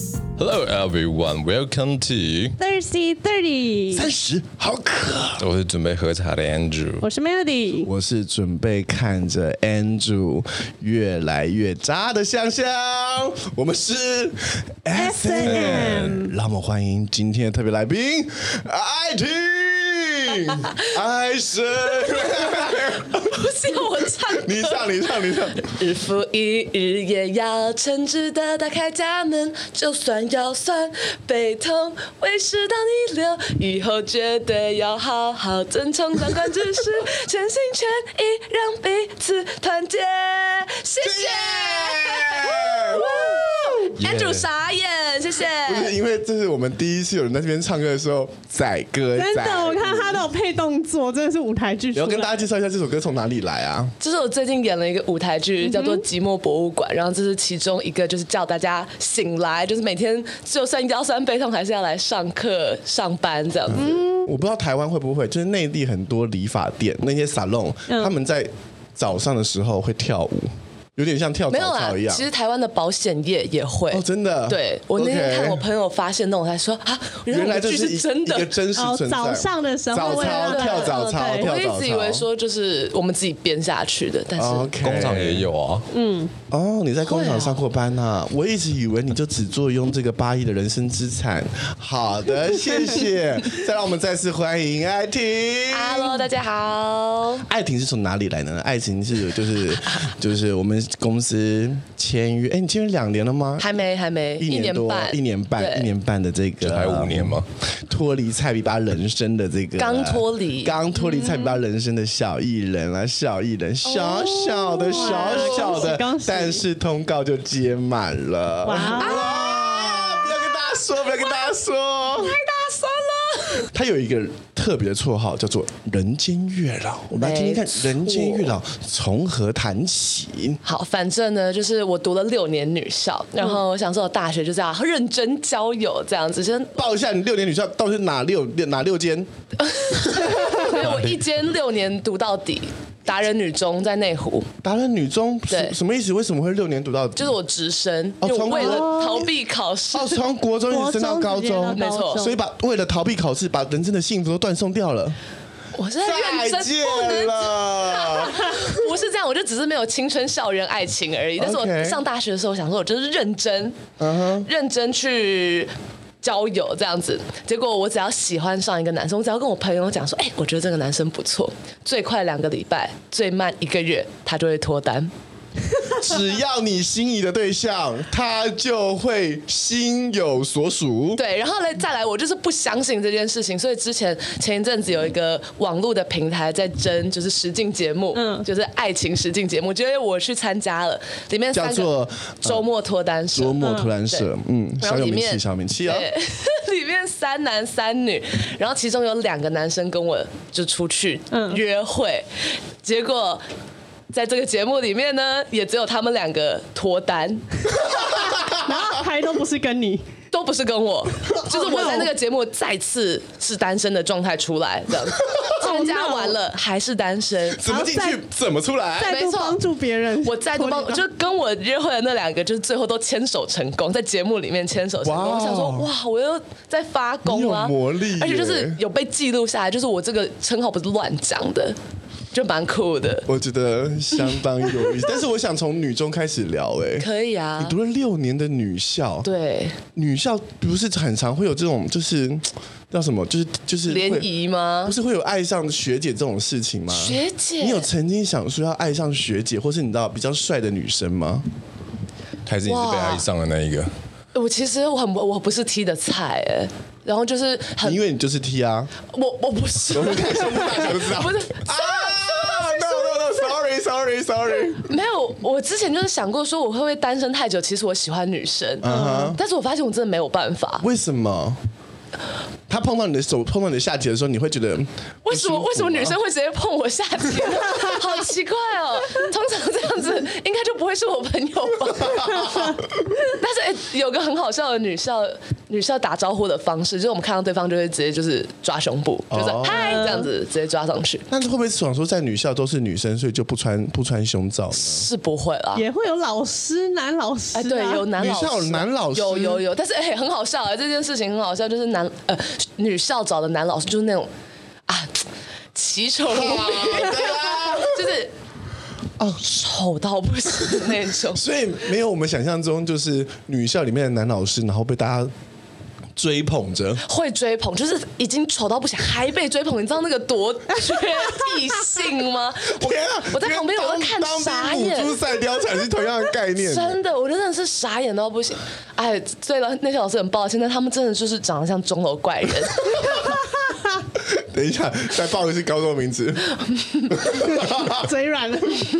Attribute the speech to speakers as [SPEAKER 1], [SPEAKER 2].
[SPEAKER 1] Hello everyone, welcome to
[SPEAKER 2] Thirsty Thirty，
[SPEAKER 3] 三十，好渴。
[SPEAKER 1] 我是准备喝茶的 Andrew。
[SPEAKER 2] 我是 Melody。
[SPEAKER 3] 我是准备看着 Andrew 越来越渣的香香，我们是
[SPEAKER 2] S&M
[SPEAKER 3] 让我们欢迎今天的特别来宾，爱婷，爱神，
[SPEAKER 4] 不是要我唱歌。
[SPEAKER 3] 你唱，你唱，你唱，
[SPEAKER 4] 日复一日，也要诚挚的打开家门，就算腰酸背痛，胃食道逆流，以后绝对要好好遵从长官指示，全心全意让彼此团结。谢谢。
[SPEAKER 1] Yeah
[SPEAKER 4] Andrew 傻眼，谢谢。
[SPEAKER 3] 不是因为这是我们第一次有人在这边唱歌的时候载歌载
[SPEAKER 2] 真
[SPEAKER 3] 舞，
[SPEAKER 2] 的，我看他都有配动作，真的是舞台剧出
[SPEAKER 3] 然后跟大家
[SPEAKER 2] 来。
[SPEAKER 3] 介绍一下这首歌从哪里来啊？
[SPEAKER 4] 就是我最近演了一个舞台剧，叫做《寂寞博物馆》，然后这是其中一个，就是叫大家醒来，就是每天就算腰酸背痛，还是要来上课、上班这样子。嗯
[SPEAKER 3] 我不知道台湾会不会，就是内地很多理发店那些 salon，、
[SPEAKER 2] 嗯
[SPEAKER 3] 他们在早上的时候会跳舞，有点像跳
[SPEAKER 4] 没有
[SPEAKER 3] 早
[SPEAKER 4] 啦
[SPEAKER 3] 操一，样
[SPEAKER 4] 其。实台湾的保险业也会。
[SPEAKER 3] 哦，真的？
[SPEAKER 4] 对，我那天
[SPEAKER 3] OK
[SPEAKER 4] 看我朋友发现那种，才说啊，
[SPEAKER 3] 原来
[SPEAKER 4] 这
[SPEAKER 3] 这是一
[SPEAKER 4] 是真的
[SPEAKER 3] 一。个真实
[SPEAKER 2] 哦
[SPEAKER 3] 存在。
[SPEAKER 2] 早上的时候
[SPEAKER 3] 早
[SPEAKER 2] 为了
[SPEAKER 3] 操
[SPEAKER 2] 让
[SPEAKER 3] 跳
[SPEAKER 2] 它
[SPEAKER 3] 早操
[SPEAKER 2] 对
[SPEAKER 3] 跳
[SPEAKER 4] 我
[SPEAKER 3] 早操，哦
[SPEAKER 4] 一直以为说就是我们自己编下去的，但是
[SPEAKER 3] OK，
[SPEAKER 1] 工厂也有啊，
[SPEAKER 3] 哦，你在工厂上过班啊？我一直以为你就只坐拥这个八亿的人生资产。好的，谢 谢。再让我们再次欢迎艾婷。
[SPEAKER 4] Hello，大家好。
[SPEAKER 3] 爱情是从哪里来的呢？爱情是就是 就是我们公司签约，哎、你签约两年了吗？
[SPEAKER 4] 还没，还没，
[SPEAKER 3] 一年多，
[SPEAKER 4] 半，
[SPEAKER 3] 一年半，
[SPEAKER 4] 对
[SPEAKER 3] 一年半的这个，
[SPEAKER 1] 还有五年吗？
[SPEAKER 3] 脱离菜比巴人生的这个，
[SPEAKER 4] 刚脱离
[SPEAKER 3] 刚脱离菜比巴人生的小艺人啊，小艺
[SPEAKER 4] 哦
[SPEAKER 3] 人，小小的，小小的
[SPEAKER 2] 恭喜恭喜，
[SPEAKER 3] 但是通告就接满了，
[SPEAKER 2] 哇
[SPEAKER 3] 哇！不要跟大家说，不要跟大家说，
[SPEAKER 4] 太大声了。
[SPEAKER 3] 他有一个特别的绰号叫做“人间月老”，我们来听听看
[SPEAKER 4] 没
[SPEAKER 3] “
[SPEAKER 4] 错
[SPEAKER 3] 人间月老”从何谈起。
[SPEAKER 4] 好，反正呢，就是我读了六年女校，然后我想说，我大学就是要认真交友这样子，就是
[SPEAKER 3] 报一下你六年女校到底是哪六哪六间？
[SPEAKER 4] 因为我一间六年读到底，达人女中在内湖，
[SPEAKER 3] 达人女中
[SPEAKER 4] 对
[SPEAKER 3] 什什么意思？为什么会六年读到底？
[SPEAKER 4] 就是我直升，
[SPEAKER 3] 哦
[SPEAKER 4] 因为我
[SPEAKER 3] 从
[SPEAKER 4] 为了逃避考试，
[SPEAKER 3] 哦，从国中一直升到高中
[SPEAKER 2] 国直接，到高中
[SPEAKER 4] 没错
[SPEAKER 3] 所以把为了逃避考试，把人生的幸福都断送掉了。
[SPEAKER 4] 我是在认
[SPEAKER 3] 再
[SPEAKER 4] 真，
[SPEAKER 3] 见
[SPEAKER 4] 不能
[SPEAKER 3] 了，
[SPEAKER 4] 不是这样，我就只是没有青春校园爱情而已。但是我
[SPEAKER 3] OK 嗯
[SPEAKER 4] 上大学的时候，我想说，我就是认真认真去。交友这样子，结果我只要喜欢上一个男生，我只要跟我朋友讲说，哎、我觉得这个男生不错，最快两个礼拜，最慢一个月，他就会 脱单。
[SPEAKER 3] 只要你心仪的对象，他就会心有所属。
[SPEAKER 4] 对，然后嘞，再来，我就是不相信这件事情，所以之前前一阵子有一个网络的平台在争，就是实境节目，
[SPEAKER 2] 嗯
[SPEAKER 4] 就是爱情实境节目，觉得我去参加了，里面
[SPEAKER 3] 叫
[SPEAKER 4] 三个
[SPEAKER 3] 做呃
[SPEAKER 4] 周末脱单社，
[SPEAKER 3] 琢磨突然舍，嗯，
[SPEAKER 4] 然
[SPEAKER 3] 小
[SPEAKER 4] 后
[SPEAKER 3] 有
[SPEAKER 4] 里
[SPEAKER 3] 名
[SPEAKER 4] 面
[SPEAKER 3] 气，小有名气啊。
[SPEAKER 4] 对 里面三男三女，然后其中有两个男生跟我就出去
[SPEAKER 2] 嗯
[SPEAKER 4] 约会，结果。在这个节目里面呢，也只有他们两个脱单，
[SPEAKER 2] 然后还都不是跟你，
[SPEAKER 4] 都不是跟我，就是我在那个节目再次是单身的状态出来，这样参加完了还是单身。
[SPEAKER 3] 怎么进
[SPEAKER 2] 然
[SPEAKER 3] 去
[SPEAKER 2] 后再？
[SPEAKER 3] 怎么出来？
[SPEAKER 2] 再
[SPEAKER 4] 没
[SPEAKER 2] 度
[SPEAKER 4] 错
[SPEAKER 2] 帮助别人。
[SPEAKER 4] 我再多帮，
[SPEAKER 2] 脱离
[SPEAKER 4] 就跟我约会的那两个，就是最后都牵手成功，在节目里面牵手成功。
[SPEAKER 3] 哇哦
[SPEAKER 4] 我想说，哇，我又在发功啊，
[SPEAKER 3] 你有魔力耶
[SPEAKER 4] 而且就是有被记录下来，就是我这个称号不是乱讲的，就蛮酷的。
[SPEAKER 3] 我觉得相当有 意思，但是我想从女中开始聊。哎，
[SPEAKER 4] 可以啊
[SPEAKER 3] 你，读了六年的女校，
[SPEAKER 4] 对，
[SPEAKER 3] 女校不是很常会有这种，就是叫什么，就是就是会
[SPEAKER 4] 联谊吗
[SPEAKER 3] 不？是会有爱上学姐这种事情吗？
[SPEAKER 4] 学姐
[SPEAKER 3] 你有曾经想说要爱上学姐，或是你知道比较帅的女生吗？
[SPEAKER 1] 还是你是被爱上的那一个？
[SPEAKER 4] 我其实我很我不是 T 的菜哎，然后就是很
[SPEAKER 3] 因为你就是 T 啊，
[SPEAKER 4] 我我不是，
[SPEAKER 3] 我们看胸部大小就知道。
[SPEAKER 4] 不是
[SPEAKER 3] 啊，no no no，sorry sorry sorry，
[SPEAKER 4] 没有，我之前就是想过说我会不会单身太久，其实我喜欢女生但是我发现我真的没有办法。
[SPEAKER 3] 为什么？他碰到你的手，碰到你的下体的时候，你会觉得
[SPEAKER 4] 为什么为什么女生会直接碰我下体呢？好奇怪哦！通常这样子应 该就不会是我朋友吧？但是、诶有个很好笑的女校女校打招呼的方式，就是我们看到对方就会直接就是抓胸部，就是
[SPEAKER 3] 哦
[SPEAKER 4] 嗨这样子直接抓上去，
[SPEAKER 3] 那会不会想说在女校都是女生，所以就不穿不穿胸罩呢？
[SPEAKER 4] 是不会啦。
[SPEAKER 2] 也会有老师，男老师、啊，
[SPEAKER 4] 哎，对，有男
[SPEAKER 3] 女
[SPEAKER 4] 老师，
[SPEAKER 3] 校有男老师
[SPEAKER 4] 有有有，但是哎、很好笑哎、这件事情很好笑，就是男呃女校找的男老师就是那种啊奇丑无比，
[SPEAKER 3] 啊
[SPEAKER 4] 就是哦丑到不行的那种
[SPEAKER 3] 。所以没有我们想象中，就是女校里面的男老师，然后被大家追捧着。
[SPEAKER 4] 会追捧，就是已经丑到不行，还被追捧，你知道那个多缺异性吗？我
[SPEAKER 3] 天啊！
[SPEAKER 4] 我在旁边
[SPEAKER 3] 跟
[SPEAKER 4] 我在看
[SPEAKER 3] 当
[SPEAKER 4] 傻
[SPEAKER 3] 当兵母猪
[SPEAKER 4] 眼，
[SPEAKER 3] 赛貂蝉是同样的概念。
[SPEAKER 4] 真的，我真的是傻眼到不行。哎，对了，那些老师很抱歉，但他们真的就是长得像钟楼怪人。
[SPEAKER 3] 等一下，再报一次高中名字。
[SPEAKER 2] 嘴软了。